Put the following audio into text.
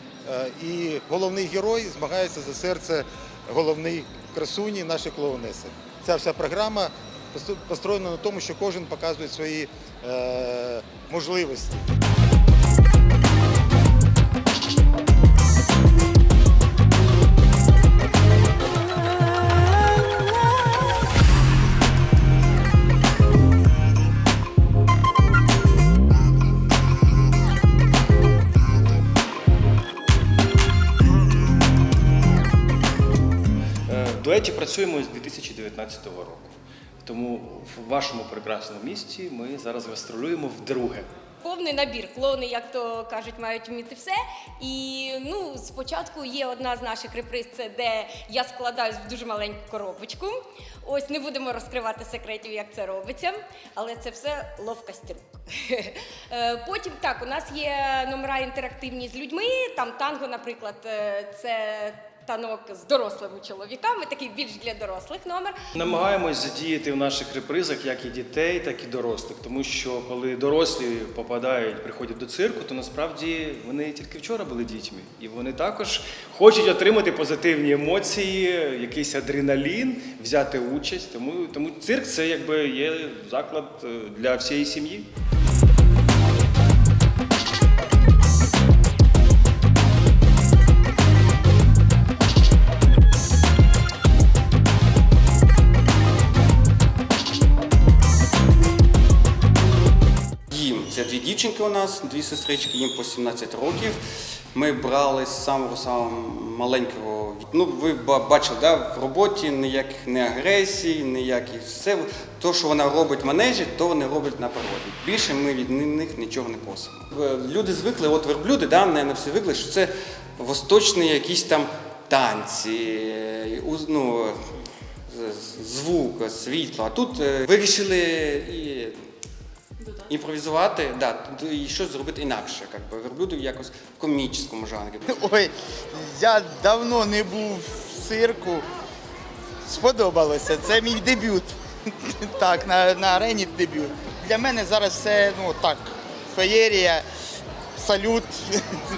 і головний герой змагається за серце головної красуні, нашої клоунеси. Ця вся програма построєна на тому, що кожен показує свої можливості. Дуеті працюємо з 2019 року. Тому в вашому прекрасному місті ми зараз гастролюємо вдруге. Повний набір. Клоуни, як то кажуть, мають вміти все. І ну, спочатку є одна з наших реприз, це де я складаюсь в дуже маленьку коробочку. Ось не будемо розкривати секретів, як це робиться, але це все ловкость рук. Е, Потім так, у нас є номера інтерактивні з людьми. Там танго, наприклад, е, це танок з дорослими чоловіками, такий більш для дорослих номер. Намагаємось задіяти в наших репризах як і дітей, так і дорослих. Тому що коли дорослі попадають, приходять до цирку, то насправді вони тільки вчора були дітьми. І вони також хочуть отримати позитивні емоції, якийсь адреналін, взяти участь. Тому, тому цирк це якби є заклад е, для всієї сім'ї. Дівчинки у нас, дві сестрички, їм по 17 років. Ми брали з самого самого маленького. Ну, ви бачили, да, в роботі ніяких не агресій, ніяких все. То, що вона робить в манежі, то вони роблять на природі. Більше ми від них нічого не просимо. Люди звикли, от верблюди, да, не, не всі звикли, що це восточні якісь там танці, е, ну, звук, світло. А тут е, вирішили і імпровізувати, да, і щось зробити інакше, як би верблюдів якось в комічному жанрі. Ой, я давно не був в цирку. Сподобалося. Це мій дебют. Так, на, на арені дебют. Для мене зараз все ну так, феєрія, салют.